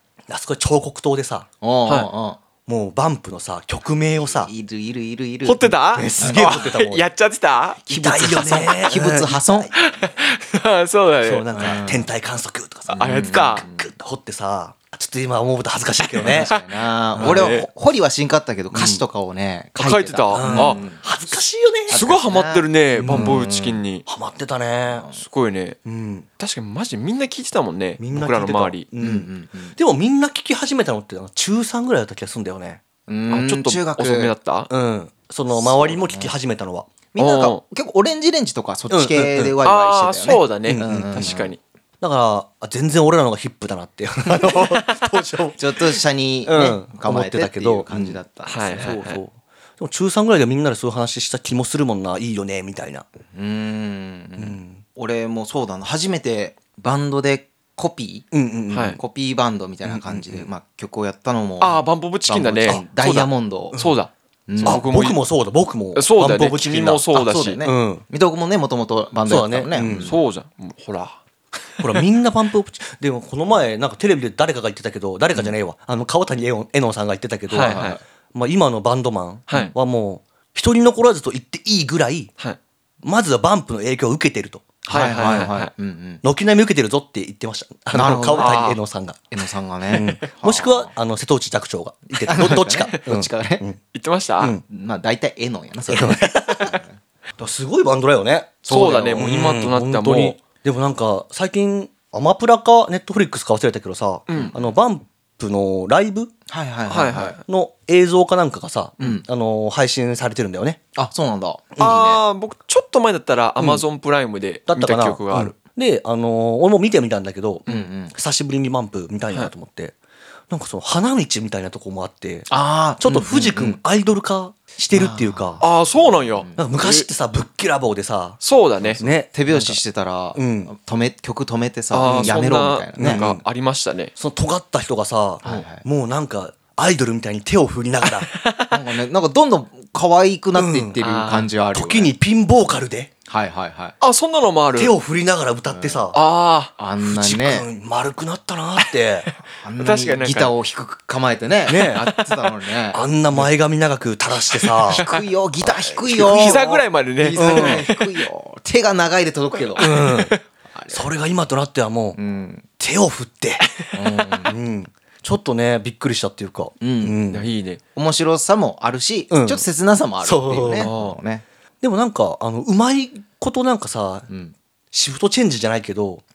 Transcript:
あそこに彫刻刀でさおーはいおーおもうバンプのさ曲名をさーいるいるいるいる。掘ってたねすげえ掘ってたもんやっちゃってた 器物痛いよ破損ね。器物破損。そうだ そうねなんか天体観測とかさあやってたグッと掘ってさちょっと今思うと恥ずかしいけど ね確かにな俺はねほ堀はしんかったけど歌詞とかをね、書いてたあ恥ずかしいよねすごいハマってるねバンボーチキンにハマってたねすごいねうん確かにマジみんな聞いてたもんねみんな僕ら聞のいてた周りううんんでもみんな聞き始めたのってなんか中3ぐらいだった気がするんだよねうんうんあちょっと中学遅めだったうんその周りも聞き始めたのはみんなおがう結構オレンジレンジとかそっち系でワイあワあイしてたよね、そうだねうんううんん確かにだからあ全然俺らの方がヒップだなっていうあの 当時はちょっと下に、ねうん構えてっていう感じだった、思ってたけどはいそうそうでも中3ぐらいでみんなでそういう話した気もするもんないいよねみたいなうーん俺もそうだな初めてバンドでコピー、うんうんうんはいコピーバンドみたいな感じで、まあ、曲をやったのもああバンボブチキンだバンポーブねチキンダイヤモンドそうだんそうあだ僕もそうだ僕もそうだバンよプねオブチキン君もそうだあしそうだよね、うん水戸君もねもともとバンドやってたもんねそうだねうんそうじゃんもうほらほらみんなバンプオブチキンでもこの前なんかテレビで誰かが言ってたけど誰かじゃねえわ、あの川谷絵音絵音さんが言ってたけど、はいはいまあ、今のバンドマはいンはもう一人残らずと言っていいぐらいはいまずはバンプの影響を受けてるとはいはいはいはいうんうん軒並み受けてるぞって言ってましたあのなるほど川谷絵音さんが、江野さんがうんね、 もしくはあの瀬戸内寂聴が言ってたどどっち かどっちかね、言ってましたうんまあ大体絵のやなそれはうんすごいバンドだよねそうだそうだねよもう今となってはもん本当うにでもなんか最近アマプラかネットフリックスか忘れたけどさ、んあのバンプのライブ はいはいははいいはい。の映像かなんかがさ、んあの配信されてるんだよね。あそうなんだいいねああ、僕、ちょっと前だったら Amazon プライムでだっ見たかたな。記憶があうる。んで、あのー俺も見てみたんだけど、うんうん久しぶりにバンプ見たいなと思って、なんかその花道みたいなとこもあって、ああちょっと藤君アイドル化してるっていうか、ああ、そうなんや。なんか昔ってえさ、ぶっきらぼうでさ、そうだね。ね、手拍子してたらうん止め曲止めてあさあ、やそんめろみた、ないななねんうかんありましたね。その尖った人がさ、はいはいもうなんかアイドルみたいに手を振りながら、なんかねなんかどんどん可愛くなっていってる感 じはあるよね時にピンボーカルではいはいはいあ、そんなのもある。手を振りながら歌ってさ、ああ。あんな藤にね君丸くなった なって、あんな確かになんかにギターを低く構えてねね やってたのにねあんな前髪長く垂らしてさ、低いよギター低いよ膝ぐらいまでね。膝ぐらい低いよ手が長いで届くけどそれが今となってはもう、うん手を振って、うんちょっとね、びっくりしたっていうか、んうんいやいいね。面白さもあるしちうょんっと切なさもあるっていうねそうねでもなんか、あの、うまいことなんかさ、んシフトチェンジじゃないけど、